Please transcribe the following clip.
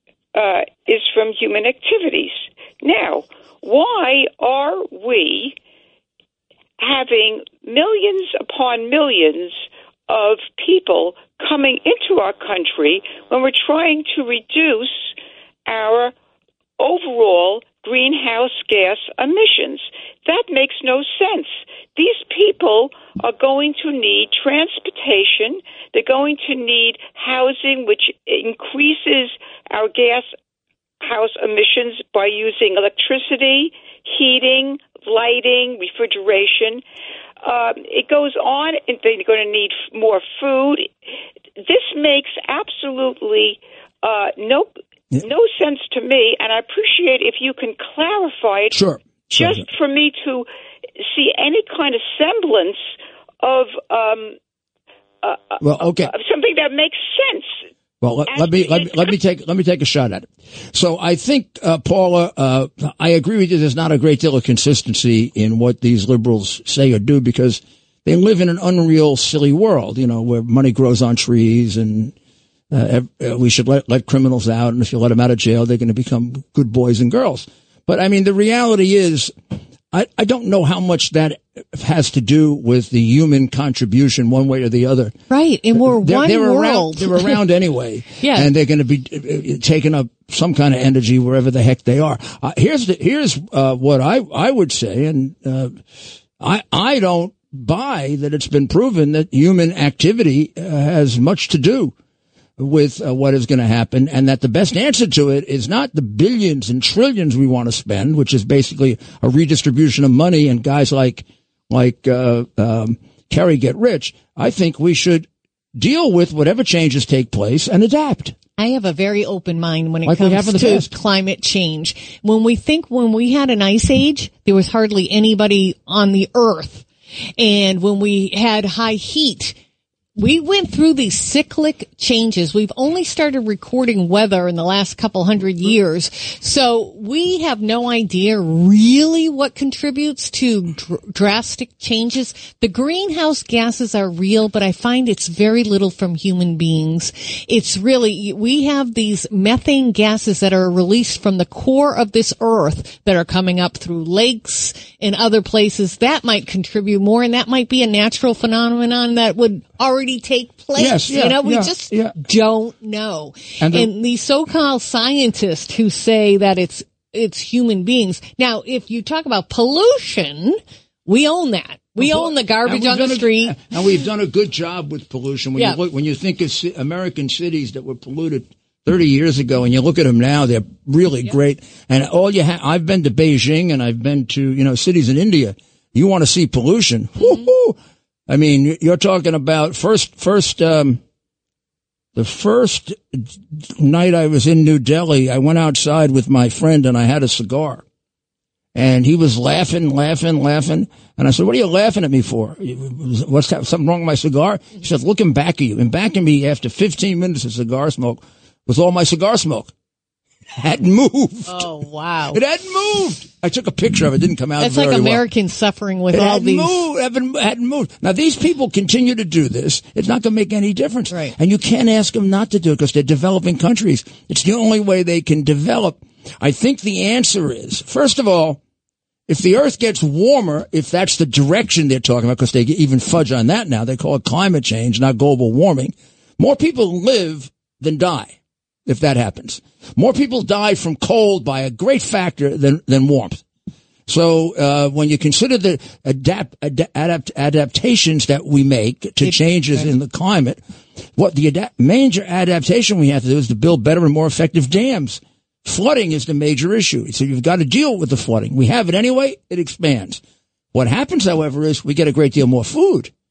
uh, is from human activities. Now, why are we having millions upon millions of people coming into our country when we're trying to reduce our overall greenhouse gas emissions. That makes no sense. These people are going to need transportation. They're going to need housing, which increases our gas house emissions by using electricity, heating, lighting, refrigeration. Um, it goes on, and they're going to need more food. This makes absolutely uh, no no sense to me, and I appreciate if you can clarify it. Sure. sure. Just for me to see any kind of semblance of um, uh, well, okay, of something that makes sense. Well, let, let me let me let me take let me take a shot at it. So I think, uh, Paula, uh, I agree with you. There's not a great deal of consistency in what these liberals say or do because they live in an unreal, silly world. You know, where money grows on trees and uh, we should let, let criminals out, and if you let them out of jail, they're going to become good boys and girls. But I mean, the reality is, I, I don't know how much that has to do with the human contribution one way or the other. Right. And we're they're, one they're world. Around, they're around anyway. yeah. And they're going to be uh, taking up some kind of energy wherever the heck they are. Uh, here's the, here's, uh, what I, I would say. And, uh, I, I don't buy that it's been proven that human activity uh, has much to do with uh, what is going to happen and that the best answer to it is not the billions and trillions we want to spend, which is basically a redistribution of money and guys like, like, uh, um, Kerry get rich. I think we should deal with whatever changes take place and adapt. I have a very open mind when it Like we have in comes to past. climate change. When we think when we had an ice age, there was hardly anybody on the earth. And when we had high heat, we went through these cyclic changes. We've only started recording weather in the last couple hundred years. So we have no idea really what contributes to dr- drastic changes. The greenhouse gases are real, but I find it's very little from human beings. It's really, we have these methane gases that are released from the core of this earth that are coming up through lakes and other places. That might contribute more and that might be a natural phenomenon that would already take place. Yes, yeah, you know, we yeah, just yeah. don't know. And And, the- these so-called scientists who say that it's it's human beings. Now, if you talk about pollution, we own that. We own the garbage on the done a- street. and we've done a good job with pollution. When Yeah. you look, when you think of American cities that were polluted 30 years ago and you look at them now, they're really great. And all you have, I've been to Beijing and I've been to, you know, cities in India. You want to see pollution. Mm-hmm. Woo-hoo. I mean, you're talking about first, first, um, the first night I was in New Delhi, I went outside with my friend and I had a cigar. And he was laughing, laughing, laughing. And I said, what are you laughing at me for? What's something wrong with my cigar? He said, looking back at you. And back at me after 15 minutes of cigar smoke was all my cigar smoke. Hadn't moved. Oh wow. It hadn't moved. I took a picture of it. Didn't come out It's like well. Americans suffering with It all hadn't these. moved. Hadn't, hadn't moved. Now these people continue to do this. It's not going to make any difference. Right. And you can't ask them not to do it because they're developing countries. It's the only way they can develop. I think the answer is, first of all, if the earth gets warmer, if that's the direction they're talking about, because they even fudge on that now, they call it climate change, not global warming. More people live than die if that happens. More people die from cold by a great factor than, than warmth. So uh, when you consider the adapt, ad- adapt adaptations that we make to changes in the climate, what the adapt- major adaptation we have to do is to build better and more effective dams. Flooding is the major issue, so you've got to deal with the flooding. We have it anyway; it expands. What happens, however, is we get a great deal more food.